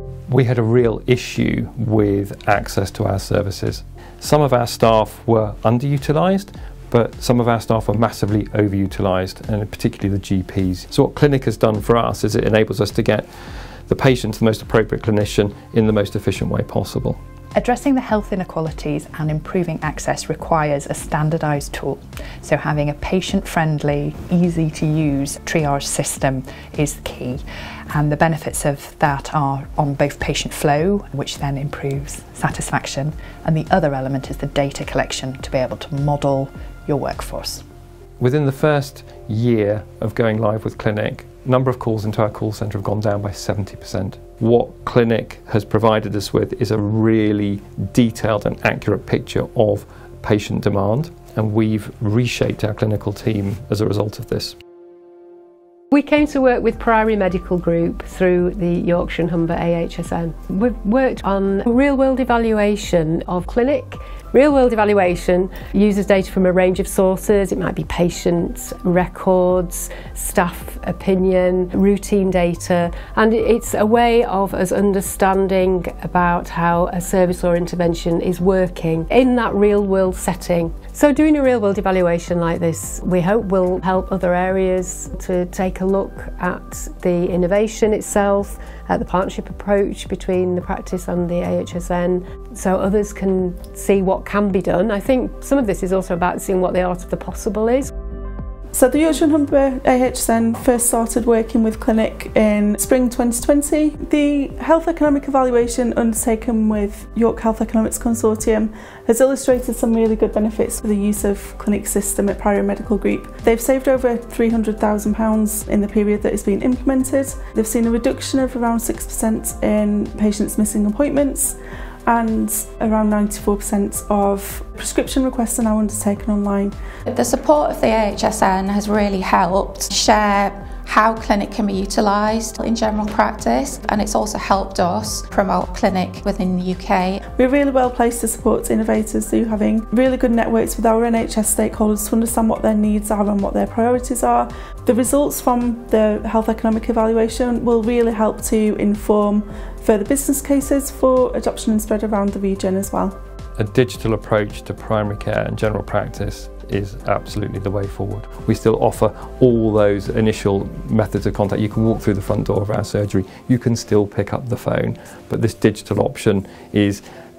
We had a real issue with access to our services. Some of our staff were underutilised, but some of our staff are massively overutilised, and particularly the GPs. So, what Klinik has done for us is it enables us to get the patient to the most appropriate clinician in the most efficient way possible. Addressing the health inequalities and improving access requires a standardised tool. So having a patient-friendly, easy to use triage system is key. And the benefits of that are on both patient flow, which then improves satisfaction, and the other element is the data collection to be able to model your workforce. Within the first year of going live with Klinik, number of calls into our call centre have gone down by 70%. What Klinik has provided us with is a really detailed and accurate picture of patient demand, and we've reshaped our clinical team as a result of this. We came to work with Priory Medical Group through the Yorkshire and Humber AHSN. We've worked on real world evaluation of Klinik. Real world evaluation uses data from a range of sources. It might be patients, records, staff opinion, routine data, and it's a way of us understanding about how a service or intervention is working in that real world setting. So doing a real world evaluation like this, we hope will help other areas to take a look at the innovation itself, at the partnership approach between the practice and the AHSN, so others can see what can be done. I think some of this is also about seeing what the art of the possible is. So the Yorkshire Humber AHSN first started working with Klinik in spring 2020. The health economic evaluation undertaken with York Health Economics Consortium has illustrated some really good benefits for the use of Klinik system at Priory Medical Group. They've saved over £300,000 in the period that it's been implemented. They've seen a reduction of around 6% in patients missing appointments and around 94% of prescription requests are now undertaken online. The support of the AHSN has really helped share how Klinik can be utilised in general practice and it's also helped us promote Klinik within the UK. We're really well placed to support innovators through having really good networks with our NHS stakeholders to understand what their needs are and what their priorities are. The results from the health economic evaluation will really help to inform further business cases for adoption and spread around the region as well. A digital approach to primary care and general practice is absolutely the way forward. We still offer all those initial methods of contact. You can walk through the front door of our surgery, you can still pick up the phone, but this digital option is